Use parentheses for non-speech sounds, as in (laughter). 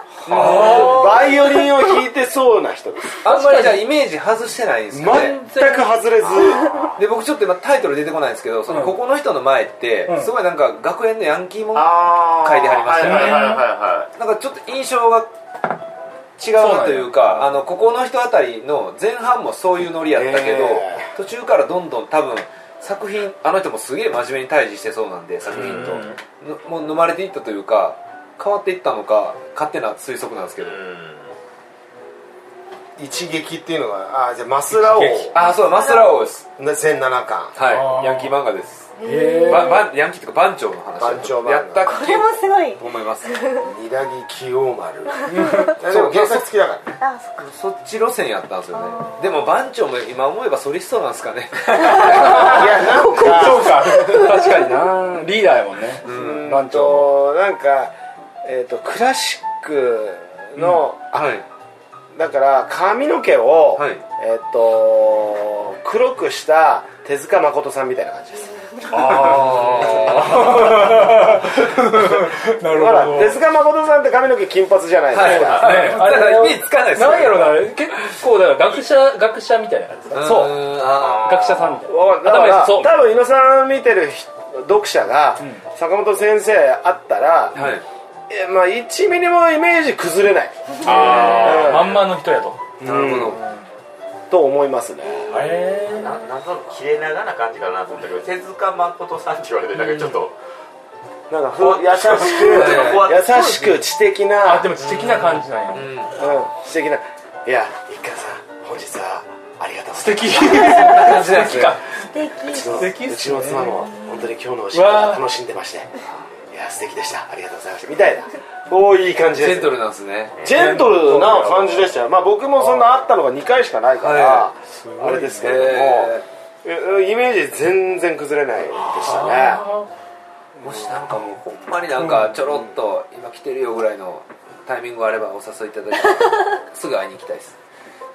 バイオリンを弾いてそうな人ですあんまりじゃあイメージ外してないんです全よねく外れずで僕ちょっと今タイトル出てこないんですけどそのここの人の前ってうんすごいなんか学園のヤンキーもんなあ書いてはりましたねはいはいはいはいんかちょっと印象が違うなというかあのここの人あたりの前半もそういうノリやったけどえ途中からどんどん多分作品あの人もすげえ真面目に対峙してそうなんで作品とのもう飲まれていったというか変わっていったのか勝手な推測なんですけど一撃っていうのがあーじゃあマスラオああそうマスラオです全7巻あはーいヤンキー漫画ですへばばヤンキーとか番長の話番長漫画やったっこけれもすごいと思います二田木清 (laughs) 丸でも原作付きだからねあそっかそっち路線やったんですよねでも番長も今思えばソリストなんですかねいやなんそかうか確かになリーダーやもんねうん番長となんかえっとクラシックのはいだから髪の毛をはいえっと黒くした手塚誠さんみたいな感じです (laughs) なだるから手塚誠さんって髪の毛金髪じゃないですかはいねだからイメージつかないですよなんやろな結構だから学者学者みたいな感じですかそう学者さんみたいなわかんないだから頭にそ多う分井野さん見てる人読者が坂本先生あったらはいえまあ1ミリもイメージ崩れないあーまんまの人やとなるほどと思いますねへえななんとなく切れ長な感じかなと思ったけど手塚誠さんって言われてなんかちょっと、なんかふ優しく優しく知的な、あでも知的な感じなんや、うん、知的ないや一家さん本日はありがとうございます感じなんですね敵素敵っすねうちの妻も本当に今日のお仕事わあ楽しんでましていや素敵でしたありがとうございましたみたいなおーいい感じジでェすントルなんですねジェントルな感じでしたよ、まあ、僕もそんな会ったのが2回しかないから、はあれですけれども、ええイメージ全然崩れないでしたねー、もしなんかもうほんまになんかちょろっと今来てるよぐらいのタイミングがあればお誘いいただいてすぐ会いに行きたいです